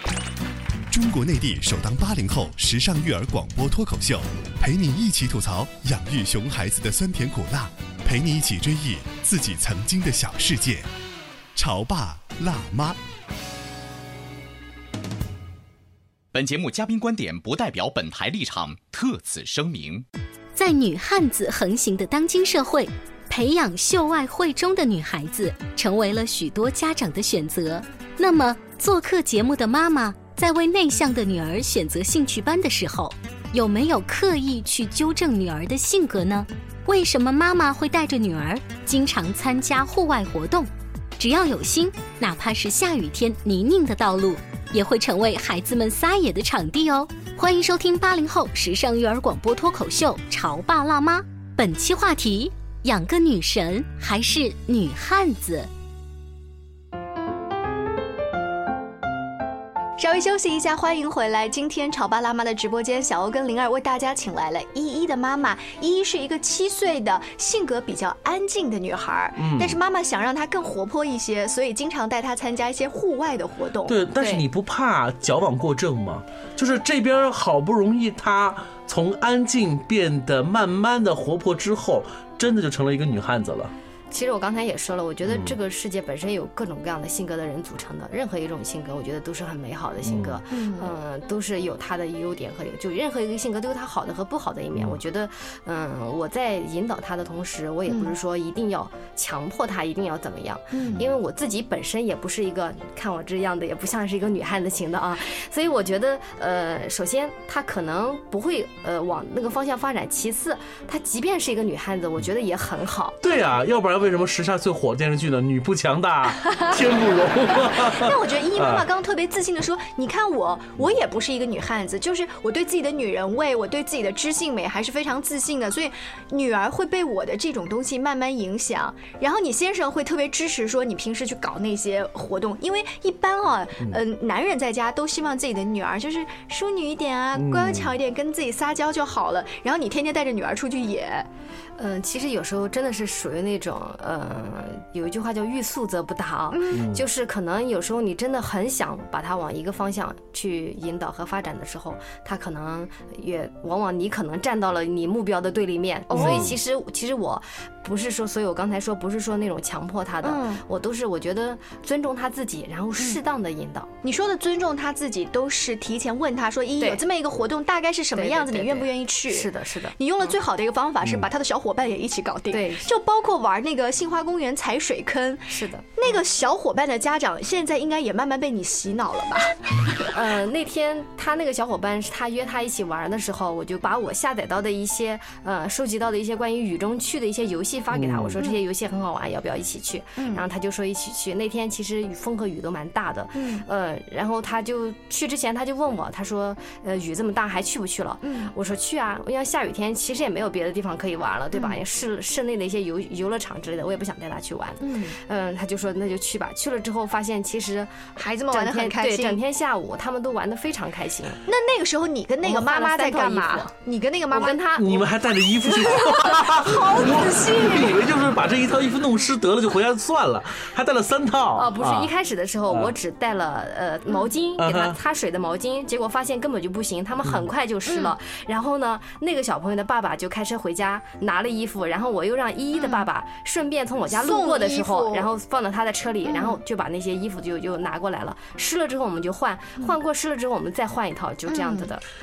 中国内地首档八零后时尚育儿广播脱口秀，陪你一起吐槽养育熊孩子的酸甜苦辣，陪你一起追忆自己曾经的小世界。潮爸辣妈。本节目嘉宾观点不代表本台立场，特此声明。在女汉子横行的当今社会，培养秀外慧中的女孩子成为了许多家长的选择。那么，做客节目的妈妈在为内向的女儿选择兴趣班的时候，有没有刻意去纠正女儿的性格呢？为什么妈妈会带着女儿经常参加户外活动？只要有心，哪怕是下雨天泥泞的道路，也会成为孩子们撒野的场地哦。欢迎收听八零后时尚育儿广播脱口秀《潮爸辣妈》，本期话题：养个女神还是女汉子？稍微休息一下，欢迎回来。今天潮爸辣妈的直播间，小欧跟灵儿为大家请来了依依的妈妈。依依是一个七岁的，性格比较安静的女孩，嗯，但是妈妈想让她更活泼一些，所以经常带她参加一些户外的活动。对，但是你不怕矫枉过正吗？就是这边好不容易她从安静变得慢慢的活泼之后，真的就成了一个女汉子了。其实我刚才也说了，我觉得这个世界本身有各种各样的性格的人组成的，任何一种性格，我觉得都是很美好的性格，嗯，都是有它的优点和有就任何一个性格都有它好的和不好的一面。我觉得，嗯，我在引导他的同时，我也不是说一定要强迫他一定要怎么样，嗯，因为我自己本身也不是一个看我这样的，也不像是一个女汉子型的啊，所以我觉得，呃，首先他可能不会呃往那个方向发展，其次他即便是一个女汉子，我觉得也很好。对啊，要不然。为什么时下最火的电视剧呢？女不强大，天不容。但我觉得依依妈妈刚刚特别自信的说：“你看我，我也不是一个女汉子，就是我对自己的女人味，我对自己的知性美还是非常自信的。所以女儿会被我的这种东西慢慢影响。然后你先生会特别支持，说你平时去搞那些活动，因为一般啊，嗯，男人在家都希望自己的女儿就是淑女一点啊，乖巧一点，跟自己撒娇就好了。然后你天天带着女儿出去野。”嗯，其实有时候真的是属于那种，呃，有一句话叫“欲速则不达”，就是可能有时候你真的很想把它往一个方向去引导和发展的时候，他可能也往往你可能站到了你目标的对立面，所以其实其实我。不是说，所以我刚才说不是说那种强迫他的，我都是我觉得尊重他自己，然后适当的引导。你说的尊重他自己，都是提前问他说，一有这么一个活动，大概是什么样子，你愿不愿意去？是的，是的。你用了最好的一个方法是把他的小伙伴也一起搞定，对，就包括玩那个杏花公园踩水坑。是的，那个小伙伴的家长现在应该也慢慢被你洗脑了吧？呃，那天他那个小伙伴是他约他一起玩的时候，我就把我下载到的一些呃收集到的一些关于雨中去的一些游戏发给他，我说这。些游戏很好玩，要不要一起去？然后他就说一起去。那天其实雨风和雨都蛮大的，嗯呃，然后他就去之前他就问我，他说，呃，雨这么大还去不去了？嗯我说去啊，因为下雨天其实也没有别的地方可以玩了，对吧？也室室内的一些游游乐场之类的，我也不想带他去玩。嗯，他就说那就去吧。去了之后发现其实孩子们玩的很开心，对，整天下午他们都玩的非常开心。那那个时候你跟那个妈妈在干嘛？你跟那个妈妈跟他，你们还带着衣服去？好仔细，以为就是把。把这一套衣服弄湿得了就回家算了，还带了三套哦，不是一开始的时候我只带了呃毛巾给他擦水的毛巾，结果发现根本就不行，他们很快就湿了。然后呢，那个小朋友的爸爸就开车回家拿了衣服，然后我又让依依的爸爸顺便从我家路过的时候，然后放到他的车里，然后就把那些衣服就就拿过来了。湿了之后我们就换，换过湿了之后我们再换一套，就这样子的。